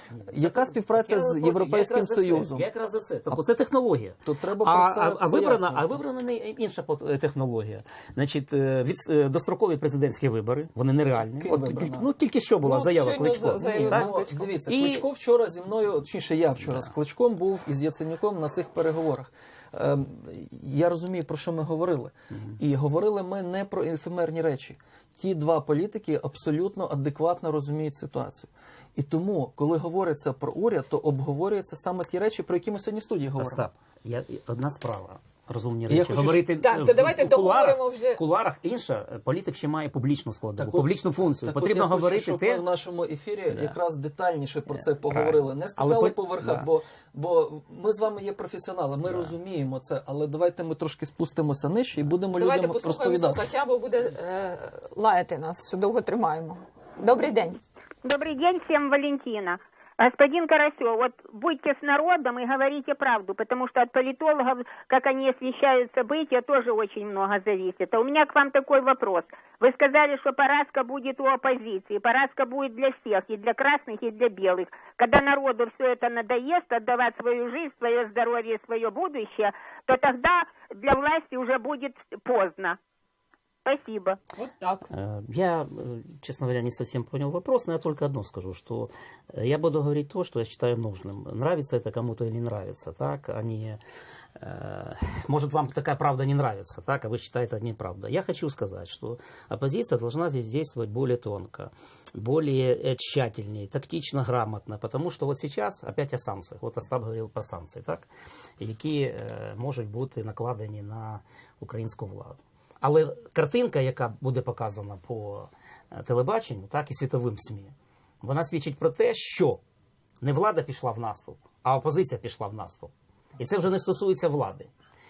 Яка співпраця з Європейським я Союзом? Я якраз за це. Тобто це технологія. То треба а, про це а, а вибрана, а вибрана не інша е, технологія. Значить, е, від, дострокові президентські вибори, вони нереальні. От, тільки, ну, тільки що була Ну, заява Кличко. за- заявив Так? Ну, дивіться, І- Кличко вчора зі мною, точніше, я вчора з Кличком був із Яценюком на цих переговорах. Ем, я розумію, про що ми говорили. І говорили ми не про ефемерні речі. Ті два політики абсолютно адекватно розуміють ситуацію. І тому, коли говориться про уряд, то обговорюються саме ті речі, про які ми сьогодні в студії говоримо. Остап, я, одна справа. Розумні Я речі. хочу, Говорити Так, е, то давайте в кулуарах, договоримо вже. в кулуарах інша. е, Політик ще має публічну складову, от- публічну функцію. так от Потрібно я хочу, говорити щоб те. ми в нашому ефірі якраз детальніше про це поговорили. Не Але скакали по- верхах, да. бо, бо ми з вами є професіонали, ми розуміємо це, але давайте ми трошки спустимося нижче і будемо Давайте людям послухаємо розповідати. слухача, бо буде е, лаяти нас, що довго тримаємо. Добрий день. Добрый день всем, Валентина. Господин Карасев, вот будьте с народом и говорите правду, потому что от политологов, как они освещают события, тоже очень много зависит. А у меня к вам такой вопрос. Вы сказали, что поразка будет у оппозиции, поразка будет для всех, и для красных, и для белых. Когда народу все это надоест, отдавать свою жизнь, свое здоровье, свое будущее, то тогда для власти уже будет поздно. Спасибо. Вот так. Э, я, э, честно говоря, не совсем понял вопрос, но я только одно скажу, что э, я буду говорить то, что я считаю нужным. Нравится это кому-то или не нравится, так, а. Может, вам такая правда не нравится, так, а вы считаете это неправда. Я хочу сказать, что оппозиция должна здесь действовать более тонко, более тщательнее, тактично, грамотно, потому что вот сейчас опять о санкциях. Вот Остап говорил про санкции, так, какие может, будут накладені на украинскую владу. Але картинка, яка буде показана по е, телебаченню, так і світовим СМІ, вона свідчить про те, що не влада пішла в наступ, а опозиція пішла в наступ. І це вже не стосується влади.